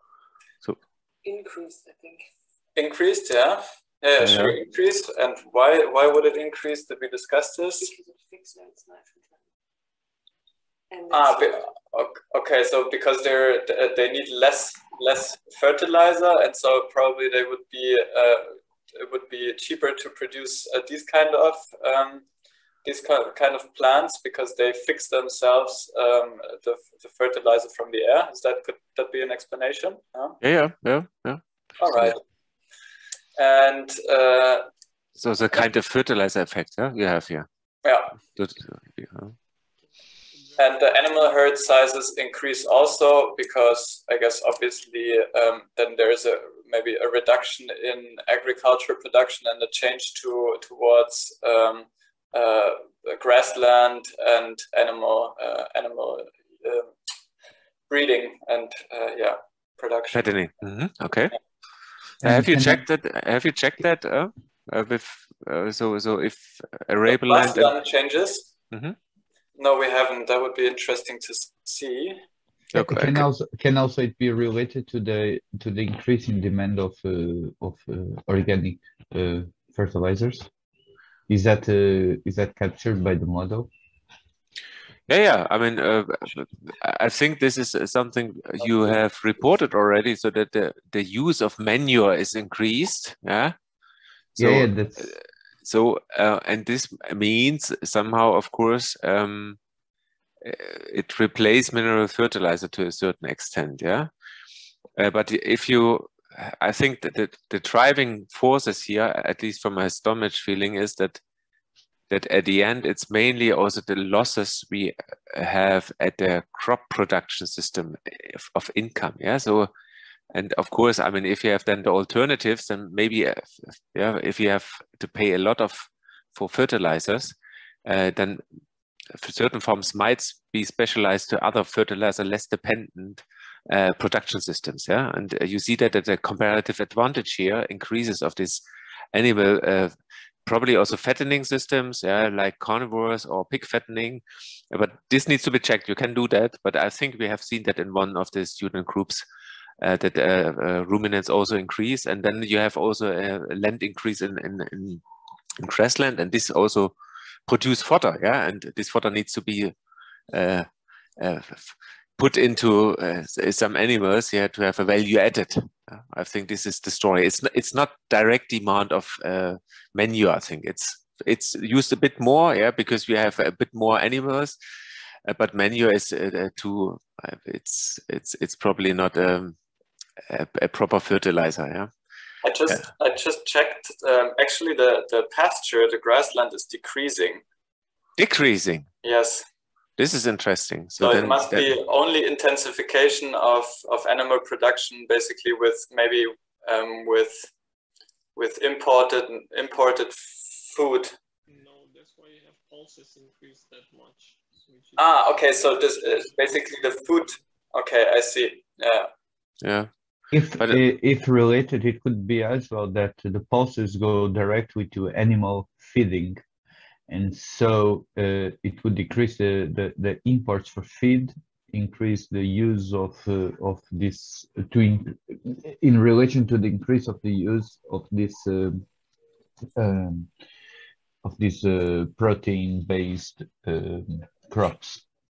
so increased, I think. Increased, yeah. Yeah, yeah, sure, increased. And why why would it increase? Did we discuss this? Because it fixed nitrogen. ah, okay. So because they're they need less less fertilizer, and so probably they would be uh, it would be cheaper to produce uh, these kind of um, these kind of plants because they fix themselves um, the, the fertilizer from the air. Is that could that be an explanation? Yeah, yeah, yeah, yeah. All right. And uh, so the kind of fertilizer effect yeah, you have here. Yeah. And the animal herd sizes increase also because I guess obviously um, then there is a maybe a reduction in agricultural production and a change to towards um, uh, grassland and animal uh, animal uh, breeding and uh, yeah production. Fattening. Mm -hmm. Okay. Yeah. Have you checked that? Have you checked that? Uh? uh, with uh, so so if arable Last land and, one changes. Mhm. No, we haven't. That would be interesting to see. look, Can also can also it be related to the to the increase in demand of uh, of uh, organic uh, fertilizers? Is that uh, is that captured by the model? Yeah, yeah. I mean, uh, I think this is uh, something you have reported already, so that the, the use of manure is increased. Yeah. So, yeah, yeah, that's so uh, and this means somehow, of course, um, uh, it replaces mineral fertilizer to a certain extent. Yeah. Uh, but if you, I think that the, the driving forces here, at least from my stomach feeling, is that that at the end it's mainly also the losses we have at the crop production system of, of income yeah? So and of course i mean if you have then the alternatives then maybe uh, yeah if you have to pay a lot of for fertilizers uh, then certain farms might be specialized to other fertilizer less dependent uh, production systems yeah? And you see that that the comparative advantage here increases of this animal uh, probably also fattening systems, yeah, like carnivores or pig fattening. But this needs to be checked. You can do that, but I think we have seen that in one of the student groups uh, that uh, uh, ruminants also increase, and then you have also a land increase in in, in, in grassland, and this also produce fodder, yeah, and this fodder needs to be uh, uh, put into uh, some animals yeah to have a value added. Uh, i think this is the story. It's not, it's not direct demand of uh, manure i think. It's it's used a bit more yeah because we have a bit more animals uh, but manure is uh, too uh, it's it's it's probably not um, a, a proper fertilizer yeah. I just I just checked. Um, actually, the the pasture, the grassland, is decreasing. decreasing? Yes, this is interesting so, then it must that- be only intensification of of animal production, basically with maybe um, with with imported imported food. No, that's why you have pulses increased that much. Ah, okay. So this is basically the food. Okay, I see. Yeah. yeah if But, uh, if related, it could be as well that the pulses go directly to animal feeding, and so uh, it would decrease the, the the imports for feed, increase the use of uh, of this to in, in relation to the increase of the use of this um, um, of these uh, protein-based um, crops.